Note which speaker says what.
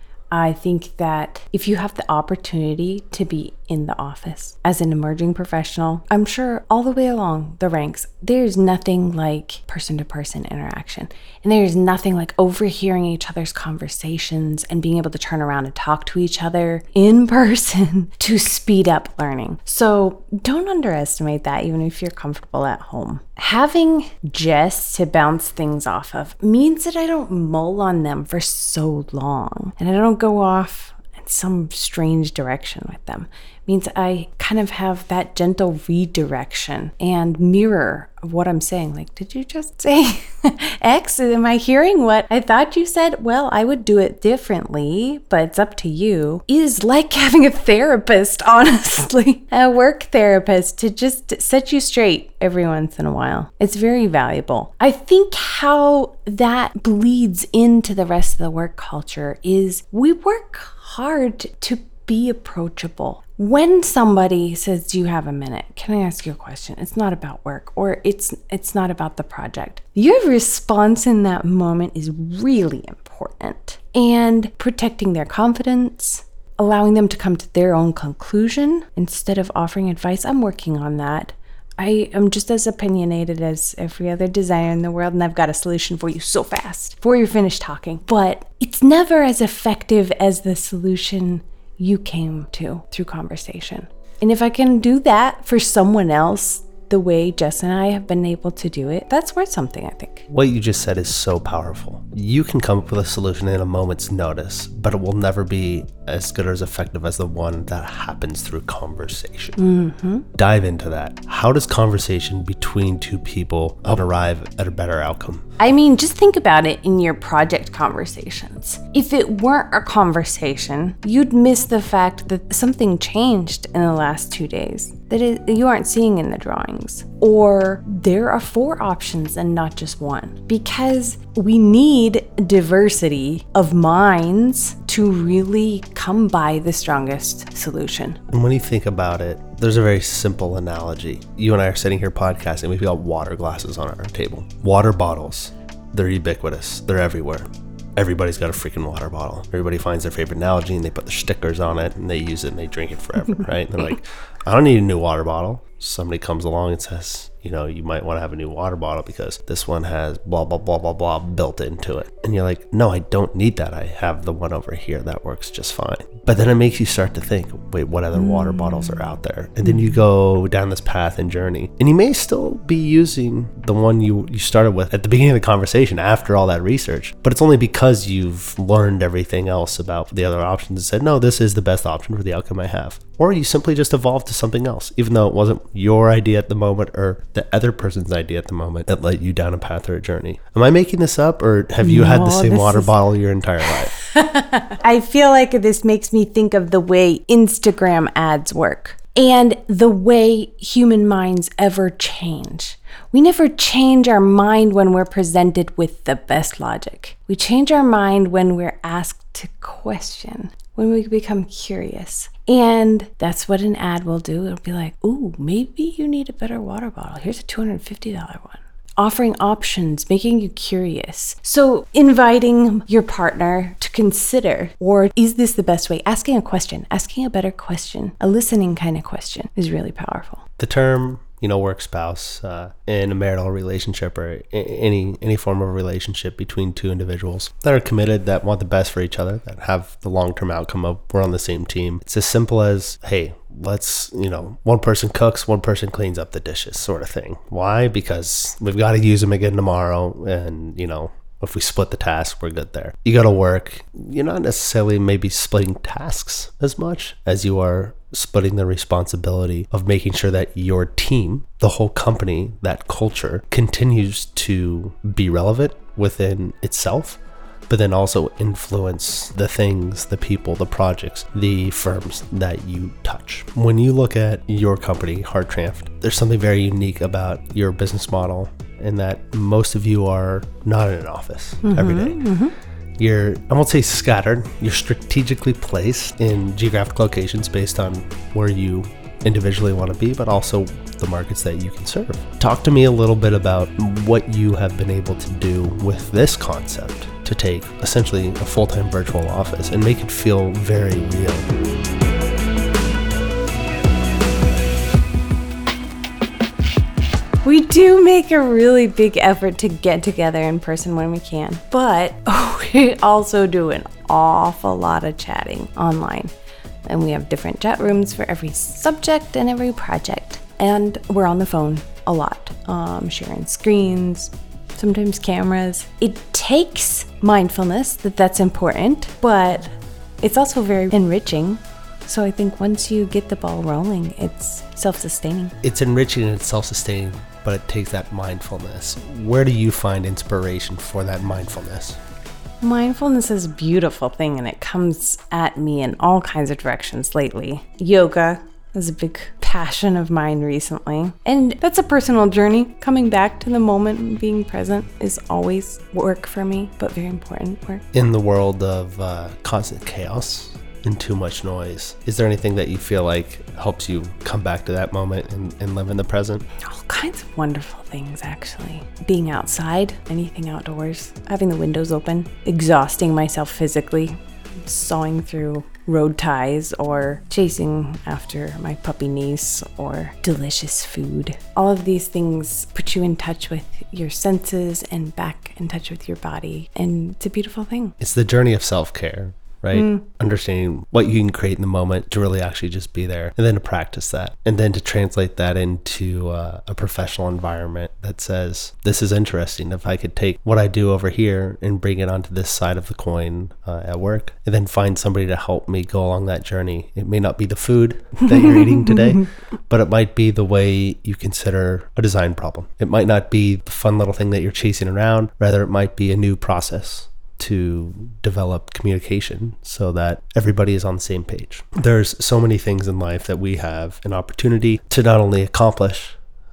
Speaker 1: I think that if you have the opportunity to be in the office as an emerging professional, I'm sure all the way along the ranks, there's nothing like person to person interaction. And there's nothing like overhearing each other's conversations and being able to turn around and talk to each other in person to speed up learning. So don't underestimate that, even if you're comfortable at home. Having Jess to bounce things off of means that I don't mull on them for so long and I don't go off some strange direction with them. means I kind of have that gentle redirection and mirror of what I'm saying. Like, did you just say X? Am I hearing what I thought you said? Well, I would do it differently, but it's up to you. Is like having a therapist, honestly, a work therapist to just set you straight every once in a while. It's very valuable. I think how that bleeds into the rest of the work culture is we work hard to be approachable. when somebody says do you have a minute? Can i ask you a question? It's not about work or it's it's not about the project. Your response in that moment is really important. And protecting their confidence allowing them to come to their own conclusion instead of offering advice i'm working on that I am just as opinionated as every other designer in the world, and I've got a solution for you so fast before you're finished talking. But it's never as effective as the solution you came to through conversation. And if I can do that for someone else, the way Jess and I have been able to do it, that's worth something, I think.
Speaker 2: What you just said is so powerful. You can come up with a solution in a moment's notice, but it will never be as good or as effective as the one that happens through conversation. Mm-hmm. Dive into that. How does conversation between two people help arrive at a better outcome?
Speaker 1: I mean, just think about it in your project conversations. If it weren't a conversation, you'd miss the fact that something changed in the last two days that it, you aren't seeing in the drawings. Or there are four options and not just one. Because we need diversity of minds to really come by the strongest solution.
Speaker 2: And when you think about it, there's a very simple analogy. You and I are sitting here podcasting, we've got water glasses on our table. Water bottles, they're ubiquitous, they're everywhere. Everybody's got a freaking water bottle. Everybody finds their favorite analogy and they put the stickers on it and they use it and they drink it forever, right? And they're like, I don't need a new water bottle. Somebody comes along and says, you know, you might want to have a new water bottle because this one has blah, blah, blah, blah, blah built into it. And you're like, no, I don't need that. I have the one over here that works just fine. But then it makes you start to think, wait, what other water mm. bottles are out there? And then you go down this path and journey. And you may still be using the one you, you started with at the beginning of the conversation after all that research. But it's only because you've learned everything else about the other options and said, no, this is the best option for the outcome I have. Or you simply just evolved to something else, even though it wasn't your idea at the moment or the other person's idea at the moment that led you down a path or a journey. Am I making this up or have you had the same water
Speaker 1: is-
Speaker 2: bottle your entire life?
Speaker 1: I feel like this makes me think of the way Instagram ads work and the way human minds ever change. We never change our mind when we're presented with the best logic. We change our mind when we're asked to question, when we become curious. And that's what an ad will do. It'll be like, ooh, maybe you need a better water bottle. Here's a $250 one offering options, making you curious. So, inviting your partner to consider, or is this the best way? Asking a question, asking a better question, a listening kind of question is really powerful.
Speaker 2: the term you know work spouse uh, in a marital relationship or any any form of relationship between two individuals that are committed that want the best for each other that have the long-term outcome of we're on the same team. It's as simple as hey let's you know one person cooks one person cleans up the dishes sort of thing. Why? Because we've got to use them again tomorrow and you know if we split the task, we're good there. You got to work. You're not necessarily maybe splitting tasks as much as you are splitting the responsibility of making sure that your team, the whole company, that culture continues to be relevant within itself, but then also influence the things, the people, the projects, the firms that you touch. When you look at your company, Hartranft, there's something very unique about your business model in that most of you are not in an office mm-hmm, every day. Mm-hmm. You're, I won't say scattered, you're strategically placed in geographic locations based on where you individually want to be, but also the markets that you can serve. Talk to me a little bit about what you have been able to do with this concept to take essentially a full time virtual office and make it feel very real.
Speaker 1: We do make a really big effort to get together in person when we can, but we also do an awful lot of chatting online. And we have different chat rooms for every subject and every project. And we're on the phone a lot, um, sharing screens, sometimes cameras. It takes mindfulness that that's important, but it's also very enriching. So I think once you get the ball rolling, it's self-sustaining.
Speaker 2: It's enriching and it's self sustaining, but it takes that mindfulness. Where do you find inspiration for that mindfulness?
Speaker 1: Mindfulness is a beautiful thing and it comes at me in all kinds of directions lately. Yoga is a big passion of mine recently. And that's a personal journey. Coming back to the moment and being present is always work for me, but very important work.
Speaker 2: In the world of uh, constant chaos and too much noise. Is there anything that you feel like helps you come back to that moment and, and live in the present?
Speaker 1: All kinds of wonderful things, actually. Being outside, anything outdoors, having the windows open, exhausting myself physically, sawing through road ties or chasing after my puppy niece or delicious food. All of these things put you in touch with your senses and back in touch with your body. And it's a beautiful thing.
Speaker 2: It's the journey of self care right?
Speaker 1: Mm.
Speaker 2: Understanding what you can create in the moment to really actually just be there and then to practice that and then to translate that into uh, a professional environment that says, this is interesting. If I could take what I do over here and bring it onto this side of the coin uh, at work and then find somebody to help me go along that journey. It may not be the food that you're eating today, but it might be the way you consider a design problem. It might not be the fun little thing that you're chasing around, rather, it might be a new process to develop communication so that everybody is on the same page. There's so many things in life that we have an opportunity to not only accomplish,